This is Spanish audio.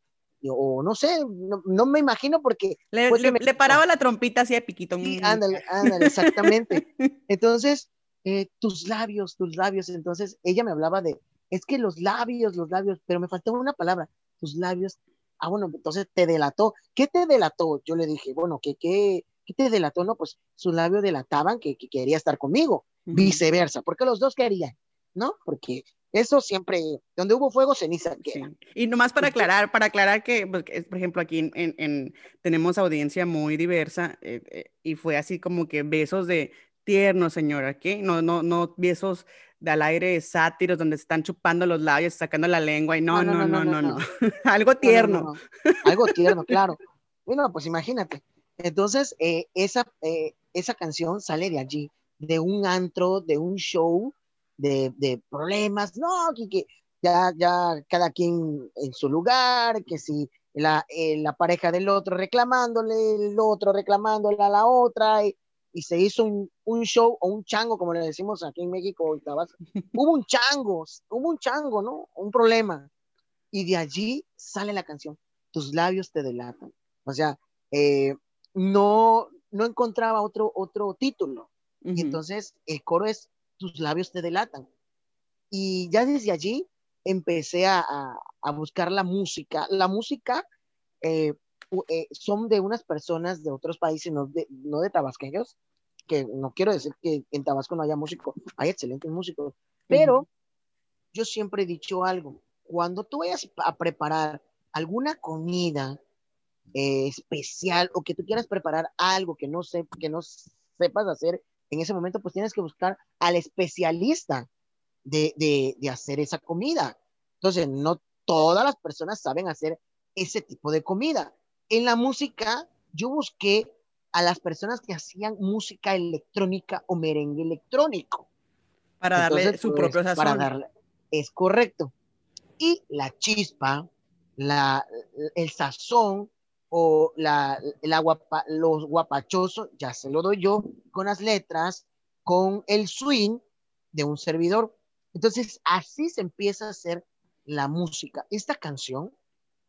o no sé, no, no me imagino porque... Le, fue que le- me- le paraba la trompita así de piquito. Sí, mm, ándale, ándale, exactamente. Entonces, eh, tus labios, tus labios, entonces ella me hablaba de, es que los labios, los labios, pero me faltaba una palabra, tus labios. Ah, bueno, entonces te delató. ¿Qué te delató? Yo le dije, bueno, ¿qué, qué, qué te delató? No, pues sus labios delataban que, que quería estar conmigo, ujú. viceversa, porque los dos querían, ¿no? Porque eso siempre, donde hubo fuego, ceniza Sí. Y nomás para aclarar, para aclarar que, pues, por ejemplo, aquí en, en- en- tenemos audiencia muy diversa eh, eh, y fue así como que besos de tierno, señora, ¿qué? No, no, no besos de al aire sátiros donde se están chupando los labios, sacando la lengua y no, no, no, no, no, algo No, no, tierno. no, no. Algo tierno, claro. Bueno, pues imagínate. Entonces, eh, esa, eh, esa canción sale de allí, de un antro, de un show, de, de problemas, no, que, que ya, ya cada quien en su lugar, que si la, eh, la pareja del otro reclamándole, el otro reclamándole a la otra, y, y se hizo un, un show o un chango, como le decimos aquí en México, hubo un chango, hubo un chango, ¿no? Un problema. Y de allí sale la canción, tus labios te delatan. O sea, eh, no, no encontraba otro, otro título. Ujú. Y entonces el coro es, tus labios te delatan. Y ya desde allí empecé a, a, buscar la música. La música eh, eh, son de unas personas de otros países, no de, no de tabasqueños, que no quiero decir que en Tabasco no haya músicos, hay excelentes músicos, pero yo siempre he dicho algo, cuando tú vayas a preparar alguna comida eh, especial o que tú quieras preparar algo que no, sé, que no sepas hacer en ese momento, pues tienes que buscar al especialista de, de, de hacer esa comida. Entonces, no todas las personas saben hacer ese tipo de comida. En la música, yo busqué a las personas que hacían música electrónica o merengue electrónico. Para darle Entonces, su pues, propio sazón. Para darle, es correcto. Y la chispa, la, el sazón o la, la guapa, los guapachosos, ya se lo doy yo con las letras, con el swing de un servidor. Entonces, así se empieza a hacer la música. Esta canción